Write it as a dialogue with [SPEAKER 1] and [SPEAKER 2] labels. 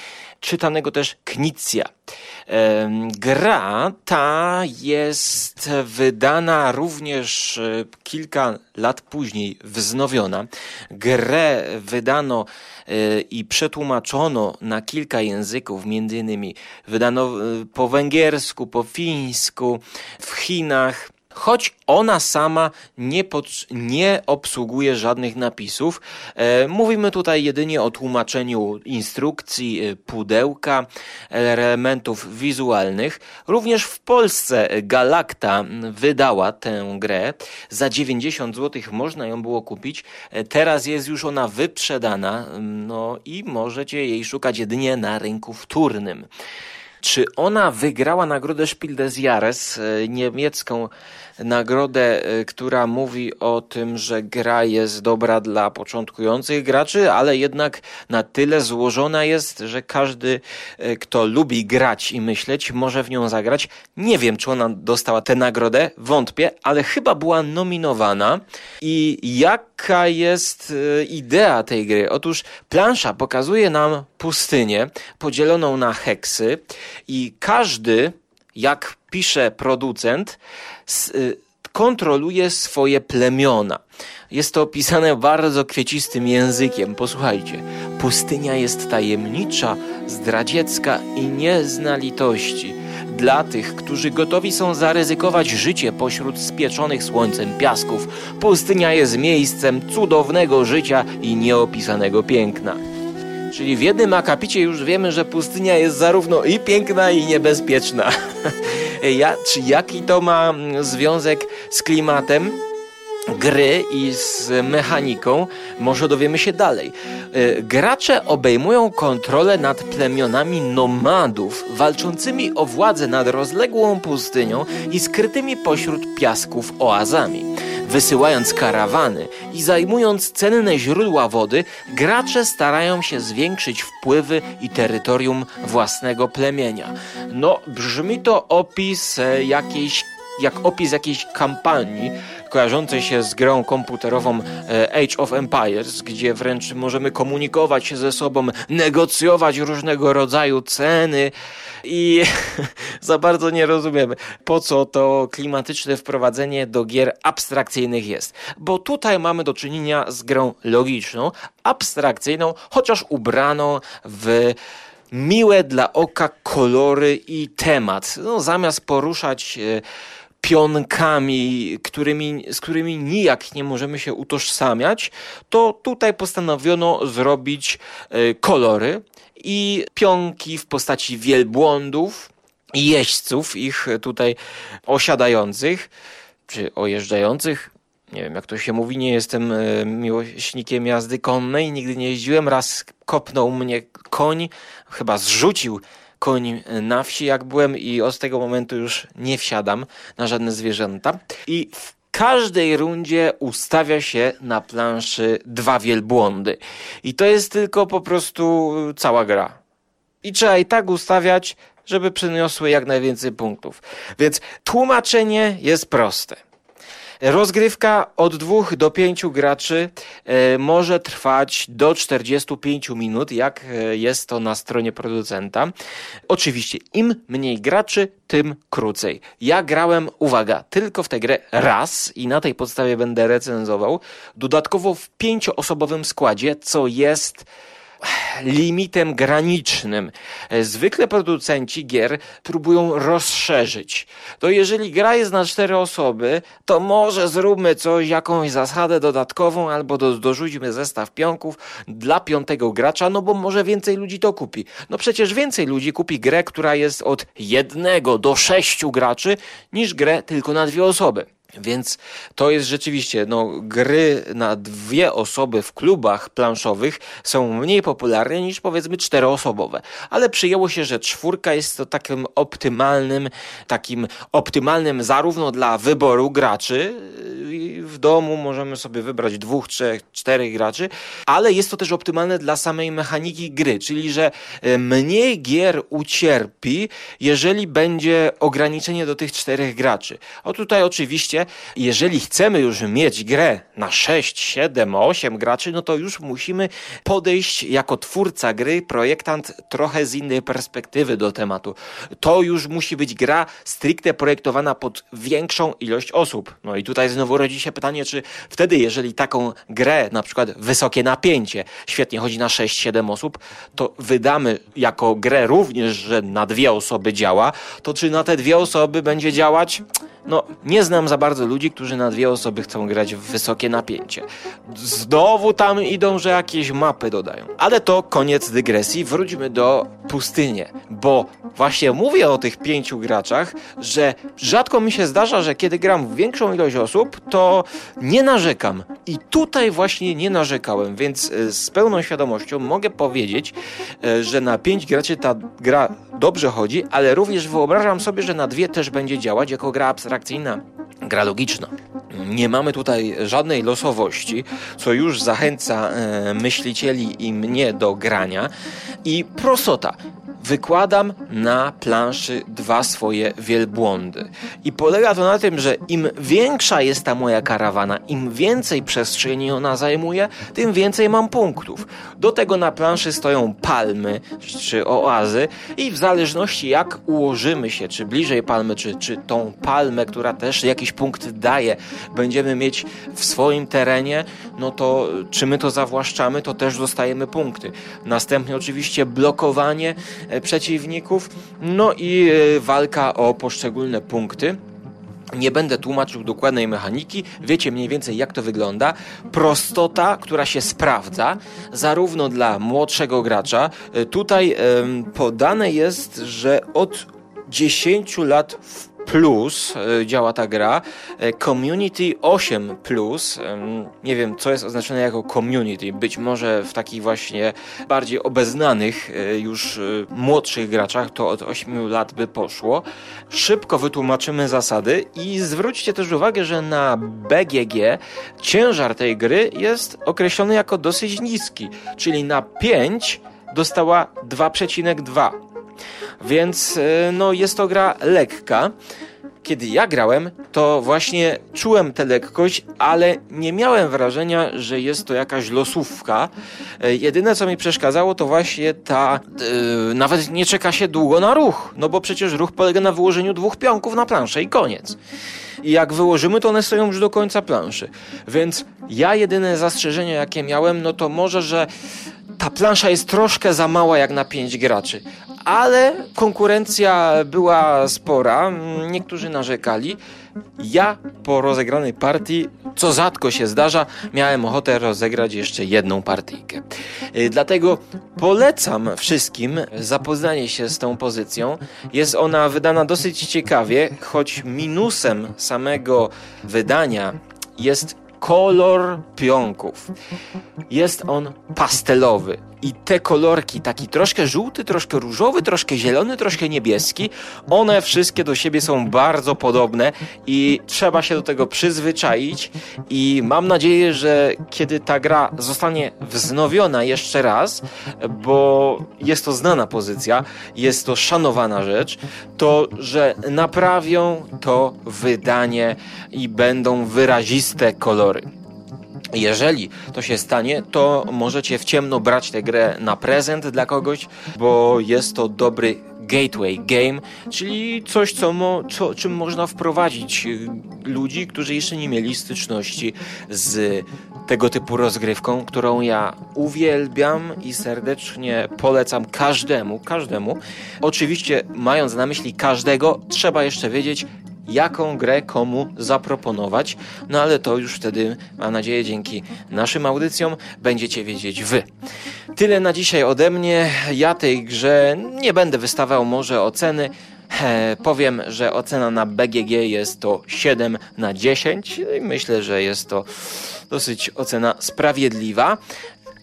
[SPEAKER 1] czytanego też Knizia. Gra ta jest wydana również e, kilka lat później, wznowiona. Grę wydano e, i przetłumaczono na kilka języków, między innymi wydano e, po węgiersku, po fińsku, w Chinach, choć ona sama nie, pod, nie obsługuje żadnych napisów. E, mówimy tutaj jedynie o tłumaczeniu instrukcji, e, pudełka, elementów wizualnych. Również w Polsce Galacta wydała tę grę. Za 90 zł można ją było kupić. E, teraz jest już ona wyprzedana no i możecie jej szukać jedynie na rynku wtórnym. Czy ona wygrała nagrodę Spiel des Jahres, niemiecką nagrodę, e, która mówi o tym, że gra jest dobra dla początkujących graczy, ale jednak na tyle złożona jest, że każdy, e, kto lubi grać i myśleć, może w nią zagrać. Nie wiem, czy ona dostała tę nagrodę, wątpię, ale chyba była nominowana. I jaka jest idea tej gry? Otóż plansza pokazuje nam pustynię podzieloną na heksy i każdy, jak pisze producent, y, kontroluje swoje plemiona. Jest to opisane bardzo kwiecistym językiem. Posłuchajcie. Pustynia jest tajemnicza, zdradziecka i nie zna litości. Dla tych, którzy gotowi są zaryzykować życie pośród spieczonych słońcem piasków, pustynia jest miejscem cudownego życia i nieopisanego piękna. Czyli w jednym akapicie już wiemy, że pustynia jest zarówno i piękna, i niebezpieczna. ja, czy jaki to ma związek z klimatem? gry i z mechaniką, może dowiemy się dalej. E, gracze obejmują kontrolę nad plemionami nomadów, walczącymi o władzę nad rozległą pustynią i skrytymi pośród piasków oazami. Wysyłając karawany i zajmując cenne źródła wody, gracze starają się zwiększyć wpływy i terytorium własnego plemienia. No, brzmi to opis e, jakiejś jak opis jakiejś kampanii kojarzącej się z grą komputerową e, Age of Empires, gdzie wręcz możemy komunikować się ze sobą, negocjować różnego rodzaju ceny i za bardzo nie rozumiemy, po co to klimatyczne wprowadzenie do gier abstrakcyjnych jest. Bo tutaj mamy do czynienia z grą logiczną, abstrakcyjną, chociaż ubraną w miłe dla oka kolory i temat. No, zamiast poruszać e, pionkami, którymi, z którymi nijak nie możemy się utożsamiać, to tutaj postanowiono zrobić e, kolory i pionki w postaci wielbłądów jeźdźców, ich tutaj osiadających czy ojeżdżających. Nie wiem, jak to się mówi, nie jestem e, miłośnikiem jazdy konnej, nigdy nie jeździłem. Raz kopnął mnie koń, chyba zrzucił koń na wsi, jak byłem, i od tego momentu już nie wsiadam na żadne zwierzęta. I w każdej rundzie ustawia się na planszy dwa wielbłądy. I to jest tylko po prostu cała gra. I trzeba i tak ustawiać, żeby przyniosły jak najwięcej punktów. Więc tłumaczenie jest proste. Rozgrywka od dwóch do pięciu graczy e, może trwać do 45 minut, jak e, jest to na stronie producenta. Oczywiście, im mniej graczy, tym krócej. Ja grałem, uwaga, tylko w tę grę raz i na tej podstawie będę recenzował. Dodatkowo w pięcioosobowym składzie, co jest limitem granicznym. Zwykle producenci gier próbują rozszerzyć. To jeżeli gra jest na cztery osoby, to może zróbmy coś, jakąś zasadę dodatkową, albo do, dorzućmy zestaw pionków dla piątego gracza, no bo może więcej ludzi to kupi. No przecież więcej ludzi kupi grę, która jest od jednego do sześciu graczy, niż grę tylko na dwie osoby. Więc to jest rzeczywiście, no, gry na dwie osoby w klubach planszowych są mniej popularne niż powiedzmy czteroosobowe. Ale przyjęło się, że czwórka jest to takim optymalnym, takim optymalnym zarówno dla wyboru graczy, w domu możemy sobie wybrać dwóch, trzech, czterech graczy, ale jest to też optymalne dla samej mechaniki gry, czyli że e, mniej gier ucierpi, jeżeli będzie ograniczenie do tych czterech graczy. O tutaj oczywiście, jeżeli chcemy już mieć grę na 6, 7, 8 graczy, no to już musimy podejść jako twórca gry, projektant trochę z innej perspektywy do tematu. To już musi być gra stricte projektowana pod większą ilość osób. No i tutaj znowu rodzi się pytanie, czy wtedy, jeżeli taką grę, na przykład wysokie napięcie, świetnie chodzi na 6-7 osób, to wydamy jako grę również, że na dwie osoby działa, to czy na te dwie osoby będzie działać? No, nie znam za bardzo ludzi, którzy na dwie osoby chcą grać w wysokie napięcie. Znowu tam idą, że jakieś mapy dodają. Ale to koniec dygresji. Wróćmy do pustyni, bo właśnie mówię o tych pięciu graczach, że rzadko mi się zdarza, że kiedy gram w większą ilość osób, to nie narzekam. I tutaj właśnie nie narzekałem, więc e, z pełną świadomością mogę powiedzieć, e, że na pięć graczy ta gra dobrze chodzi, ale również wyobrażam sobie, że na dwie też będzie działać jako gra abstrakcyjna, gra logiczna. Nie mamy tutaj żadnej losowości, co już zachęca e, myślicieli i mnie do grania. I prostota wykładam na planszy dwa swoje wielbłądy. I polega to na tym, że im większa jest ta moja karawana, im więcej przestrzeni ona zajmuje, tym więcej mam punktów. Do tego na planszy stoją palmy czy oazy i w zależności jak ułożymy się, czy bliżej palmy, czy, czy tą palmę, która też jakiś punkt daje, będziemy mieć w swoim terenie, no to czy my to zawłaszczamy, to też dostajemy punkty. Następnie oczywiście blokowanie E, przeciwników, no i e, walka o poszczególne punkty. Nie będę tłumaczył dokładnej mechaniki, wiecie mniej więcej jak to wygląda. Prostota, która się sprawdza, zarówno dla młodszego gracza. E, tutaj podane jest, że od 10 lat w Plus e, działa ta gra. E, community 8 Plus, nie wiem co jest oznaczone jako community, być może w takich właśnie bardziej obeznanych e, już młodszych graczach to od 8 lat by poszło. Szybko wytłumaczymy zasady i zwróćcie też uwagę, że na BGG ciężar tej gry jest określony jako dosyć niski, czyli na 5 dostała 2,2 więc e, no, jest to gra lekka. Kiedy ja grałem, to właśnie czułem tę lekkość, ale nie miałem wrażenia, że jest to jakaś losówka. E, jedyne, co mi przeszkadzało, to właśnie ta. Yy, nawet nie czeka się długo na ruch, no bo przecież ruch polega na wyłożeniu dwóch pionków na planszę i koniec. I jak wyłożymy, to one stoją już do końca planszy. Więc ja jedyne zastrzeżenie, jakie miałem, no to może, że ta plansza jest troszkę za mała jak na pięć graczy, ale konkurencja była spora, niektórzy narzekali. Ja po rozegranej partii, co rzadko się zdarza, miałem ochotę rozegrać jeszcze jedną partyjkę. Y, dlatego polecam wszystkim zapoznanie się z tą pozycją. Jest ona wydana dosyć ciekawie, choć minusem samego wydania jest kolor pionków. Jest on pastelowy i te kolorki, taki troszkę żółty, troszkę różowy, troszkę zielony, troszkę niebieski, one wszystkie do siebie są bardzo podobne i trzeba się do tego przyzwyczaić i mam nadzieję, że kiedy ta gra zostanie wznowiona jeszcze raz, bo jest to znana pozycja, jest to szanowana rzecz, to że naprawią to wydanie i będą wyraziste kolory. Jeżeli to się stanie, to możecie w ciemno brać tę grę na prezent dla kogoś, bo jest to dobry gateway game, czyli coś, co mo, co, czym można wprowadzić y, ludzi, którzy jeszcze nie mieli styczności z tego typu rozgrywką, którą ja uwielbiam i serdecznie polecam każdemu, każdemu. Oczywiście, mając na myśli każdego, trzeba jeszcze wiedzieć, jaką grę komu zaproponować, no ale to już wtedy, mam nadzieję, dzięki naszym audycjom będziecie wiedzieć wy. Tyle na dzisiaj ode mnie. Ja tej grze nie będę wystawał może oceny, E, powiem, że ocena na BGG jest to 7 na 10. Myślę, że jest to dosyć ocena sprawiedliwa.